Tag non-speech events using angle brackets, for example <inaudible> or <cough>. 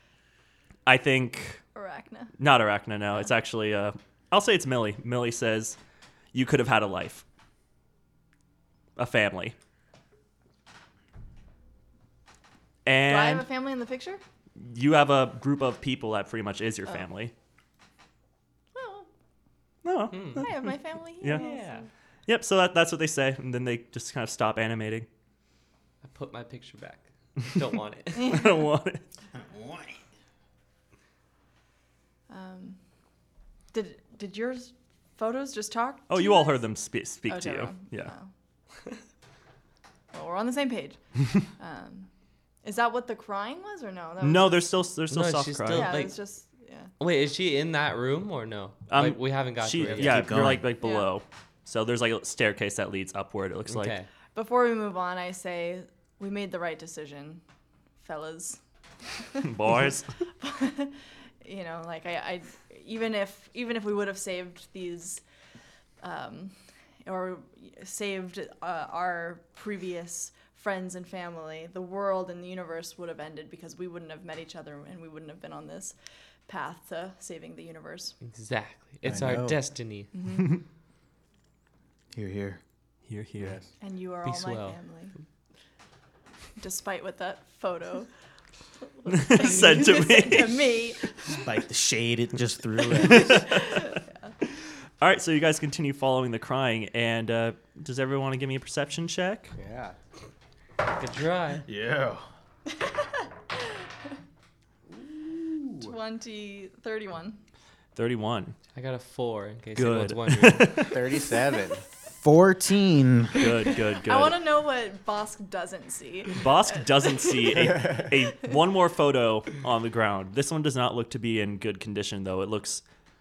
I think Arachna. not Arachna. No, it's actually uh, I'll say it's Millie. Millie says, "You could have had a life, a family." Do And I have a family in the picture? you have a group of people that pretty much is your family. Oh, Oh, No. Hmm. I have my family Yeah. here. Yeah. Yep. So that, that's what they say, and then they just kind of stop animating. <laughs> I put my picture back. Don't want it. I don't want it. Um, did did yours photos just talk? Oh, to you all us? heard them spe- speak Oh, to you. Tara. Yeah. Oh. <laughs> well, we're on the <laughs> same page. um, is that what the crying was, or no? That was No, just- there's still there's still No, soft she's crying. still- Oh. yeah, like- it's just yeah. Wait, is she in that room or no? Um, like we haven't got she, to her yet. yeah, Keep you're like going. like below. So there's like a staircase that leads upward. It looks Okay. like. Before we move on, I say we made the right decision, fellas. <laughs> <laughs> Boys. you know, like I, I even if even if we would have saved these, um, or saved uh, our previous friends and family, the world and the universe would have ended because we wouldn't have met each other and we wouldn't have been on this path to saving the universe. Exactly. It's I our know. destiny. Mm. Here, here. Here, here. Yes. And you are Be all swell. my family. Despite what that photo <laughs> Said to <laughs> said me. to me. Despite the shade it just threw at All right, so you guys continue following the crying, and uh, does everyone want to give me a perception check? Yeah. Good try. Yeah. 20, 31. Thirty-one. I got a four in case Good. <laughs> anyone's wondering. <laughs> 37. 14. Good, good, good. I want to know what Bosk doesn't see. Bosk doesn't see a, a one more photo on the ground. This one does not look to be in good condition though. It looks